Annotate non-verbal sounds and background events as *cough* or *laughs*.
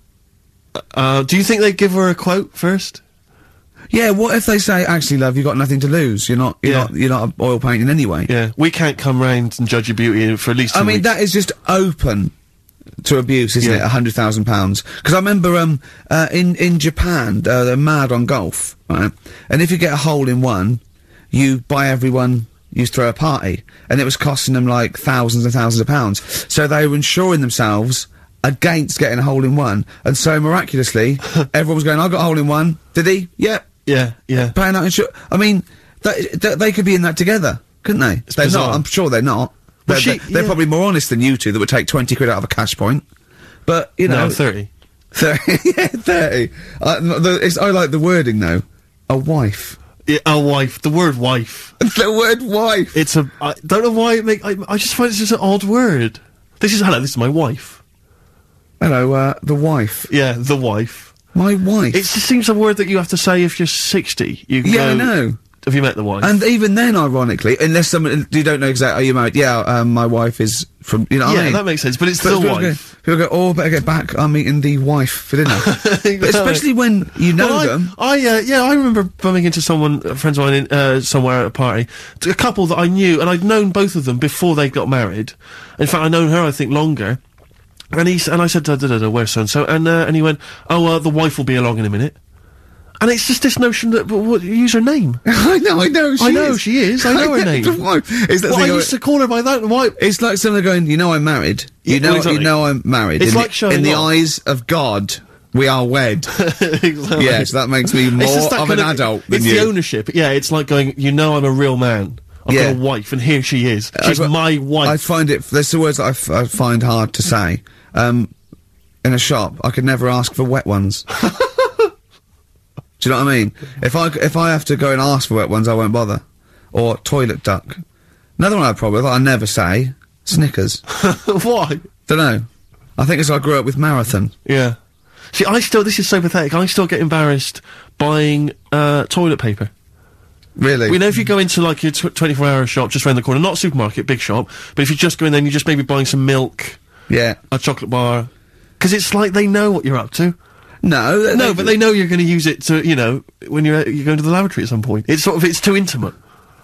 uh, do you think they give her a quote first? Yeah, what if they say, actually, love, you've got nothing to lose. You're not, you're Yeah. not, you're not oil painting anyway. Yeah. We can't come round and judge your beauty for at least. Two I mean, weeks. that is just open to abuse, isn't Yeah. it? A hundred thousand pounds. Because I remember, um, uh, in in Japan, uh, they're mad on golf, right? And if you get a hole in one, you buy everyone. You throw a party, and it was costing them like thousands and thousands of pounds. So they were insuring themselves against getting a hole in one, and so miraculously, *laughs* everyone was going, "I got a hole in one." Did he? Yep. Yeah. Yeah. Paying out insurance. I mean, that, that, they could be in that together, couldn't they? they're bizarre. not. I'm sure they're not. They're, she- they're, they're yeah. probably more honest than you two that would take 20 quid out of a cash point. But, you know. No, 30. 30. *laughs* yeah, 30. Uh, the, it's, I like the wording though. A wife. Yeah, a wife. The word wife. *laughs* the word wife. It's a. I don't know why it make. I, I just find it's just an odd word. This is hello. This is my wife. Hello, uh, the wife. Yeah, the wife. My wife. It just seems a word that you have to say if you're sixty. You Yeah, I know. Have you met the wife? and even then, ironically, unless someone you don't know exactly, are you married? Yeah, um, my wife is from. You know, yeah, I mean? that makes sense. But it's But people wife. Go, people go, oh, better get back. I'm meeting the wife for dinner. *laughs* but especially when you know Well, I, them. I uh, yeah, I remember bumping into someone, uh, friends of mine, in, uh, somewhere at a party, a couple that I knew, and I'd known both of them before they got married. In fact, I'd known her, I think, longer. And he and I said, da, da, da, da, "Where's so and so?" And uh, and he went, "Oh, uh, the wife will be along in a minute." And it's just this notion that, but what, use her name. *laughs* I know, I know. She I know is. she is. I know her *laughs* name. wife. It's, that Well, I used to call her by that. Why? it's like someone going, you know, I'm married. You Yeah, know, exactly. you know, I'm married. It's in like the, showing in the eyes of God, we are wed. *laughs* exactly. yes, that makes me more of an kind adult than it's you. the ownership. Yeah, it's like going, you know, I'm a real man. I've Yeah. got a wife, and here she is. She's I- my wife. I find it. There's the words that I, f- I find hard to say. Um, in a shop, I could never ask for wet ones. Do you know what I mean? If I if I have to go and ask for wet ones, I won't bother. Or toilet duck. Another one I have a problem with. I never say Snickers. *laughs* Why? Don't know. I think as I grew up with marathon. Yeah. See, I still, this is so pathetic, I still get embarrassed buying, uh, toilet paper. Really? We know, if you go into like your 24 hour shop just round the corner, not a supermarket, big shop, but if you just go in there and you're just maybe buying some milk, yeah. a chocolate bar, because it's like they know what you're up to. No. they- No, they- but they know you're going to use it to, you know, when you're, you're going to the lavatory at some point. It's sort of, it's too intimate.